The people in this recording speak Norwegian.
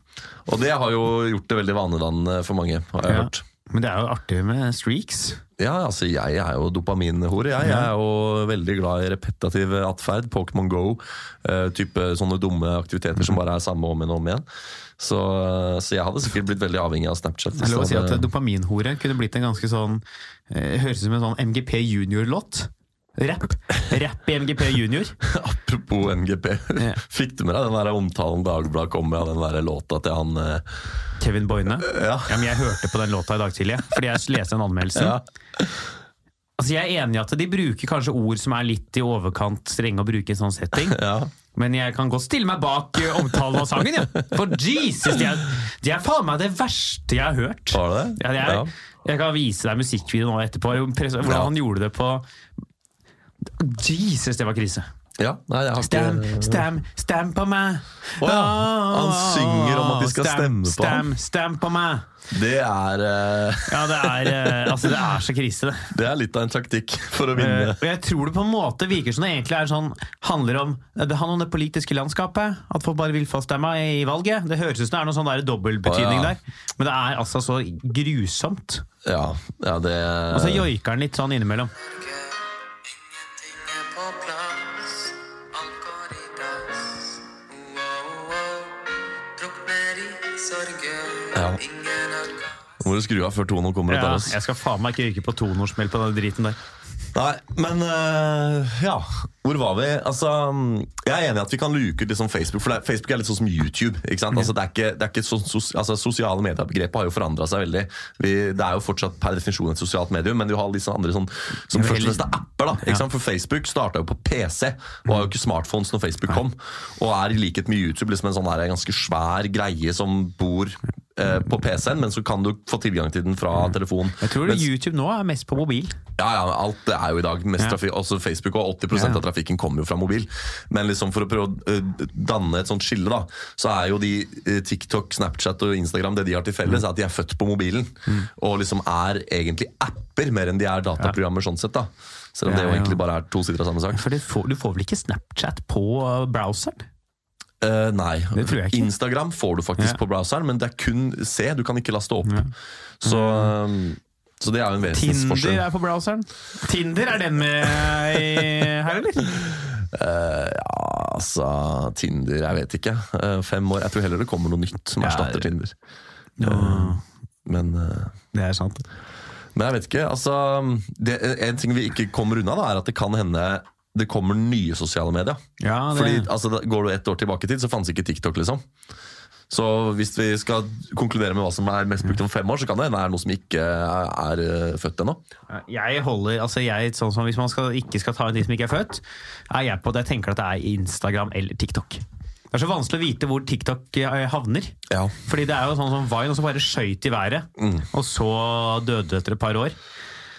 Og det har jo gjort det veldig vanedannende for mange, har jeg Ja. hørt. Men det er jo artig med streaks. Ja, altså jeg er jo dopaminhore. Jeg, jeg er jo veldig glad i repetativ atferd. Pokémon Go. eh, type sånne dumme aktiviteter som bare er samme om igjen og om igjen. Så, eh, så jeg hadde sikkert blitt veldig avhengig av Snapchat. Det er lov å hvis si jeg at hadde- dopaminhore kunne blitt en ganske sånn eh, Høres ut som en sånn MGP Junior-låt. Rapp. Rapp i MGP Junior. Apropos NGP. Ja. Fikk du med deg den der omtalen Dagbladet kom med av den der låta til han eh, Kevin Boine. Ja. Ja, men jeg hørte på den låta i dag tidlig, fordi jeg leste den anmeldelsen. Ja. Altså, jeg er enig i at de bruker kanskje ord som er litt i overkant strenge å bruke i en sånn setting, Ja. men jeg kan godt stille meg bak eh, omtalen av sangen, ja. For Jesus, de er, de er faen meg det verste jeg har hørt. Var det det? Ja, det er, Jeg kan vise deg musikkvideoen nå etterpå, jo, pres- hvordan Ja. han gjorde det på Jesus, det var krise. Ja, nei, jeg har Stem, ikke stem, stem på meg! Å ja, han synger om at de skal stemme på stem, ham. Stem på meg! Det er, eh, Ja, det er, eh, altså, det er så krise, det. det er litt av en taktikk for å Eh, vinne. og jeg tror det på en måte virker som det egentlig er sånn, handler om eh, det handler om det politiske landskapet. At folk bare vil få stemma i valget. Det høres ut som det er noen sånn der dobbeltbetydning Å, ja. der. Men det er altså så grusomt. Ja, ja det Og så joiker den litt sånn innimellom. Ingenting er på plass, alt går i dass. Wow, drukner i sorger. Ja. Ingen har gass. Nå må du skru av før tonen kommer ut Ja, av oss. jeg skal faen meg ikke ryke på tonorsmell på den driten der. Nei, men øh, ja. Hvor var vi? Altså, jeg er enig i at vi kan luke ut liksom Facebook. For det, er- Facebook er litt sånn som YouTube. ikke sant? Altså, det er ikke, det er ikke så, sos, altså, Sosiale medier-begrepet har jo forandra seg veldig. Vi, det er jo fortsatt per definisjon et sosialt medium, men du har liksom andre sånn, som Ja, først og heller- fremst er apper. da, ikke sant? For Facebook starta jo på PC. Var jo ikke smartphones når Facebook kom. Og er i likhet med YouTube liksom en sånn der, ganske svær greie som bor eh, på PC-en, men så kan du få tilgang til den fra telefon. Jeg tror Mens- YouTube nå er mest på mobil. ja, ja, men alt er jo i dag mest Ja. trafikk, også Facebook og 80 Ja. av trafikken kommer jo fra mobil. Men liksom for å prøve å eh, danne et sånt skille, da, så er jo de eh, TikTok, Snapchat og Instagram det de har til felles, er at de er født på mobilen. Og liksom er egentlig apper mer enn de er dataprogrammer sånn sett. da. Selv om det Ja, jo ja. egentlig bare er to sider av samme sak. For du får, du får vel ikke Snapchat på eh, browseren? Eh, nei. Det tror jeg ikke. Instagram får du faktisk Ja. på browseren, men det er kun se, du kan ikke laste opp. Så, eh, så det er jo en Mm. Tinder vesensforskjell. er på browseren. Tinder er den med eh, i- her, eller? Eh, ja, altså Tinder, jeg vet ikke. Eh, fem år. Jeg tror heller det kommer noe nytt som Ja, erstatter det- Tinder. Eh, men, eh, Det er sant. men jeg vet ikke. Altså, det, en ting vi ikke kommer unna, da, er at det kan hende det kommer nye sosiale medier. Ja, det- Fordi, altså, da- Går du ett år tilbake i tid, så fantes ikke TikTok. liksom så hvis vi skal konkludere med hva som er mest brukt om fem år, så kan det hende det er noe som ikke er, er eh, født ennå. Jeg holder, altså jeg, sånn som Hvis man skal, ikke skal ta en ting som ikke er født, er jeg på at jeg tenker at det er Instagram eller TikTok. Det er så vanskelig å vite hvor TikTok eh, havner. Ja. Fordi det er jo sånn som Vine, og så bare skøyt i været. Mm. Og så døde det etter et par år.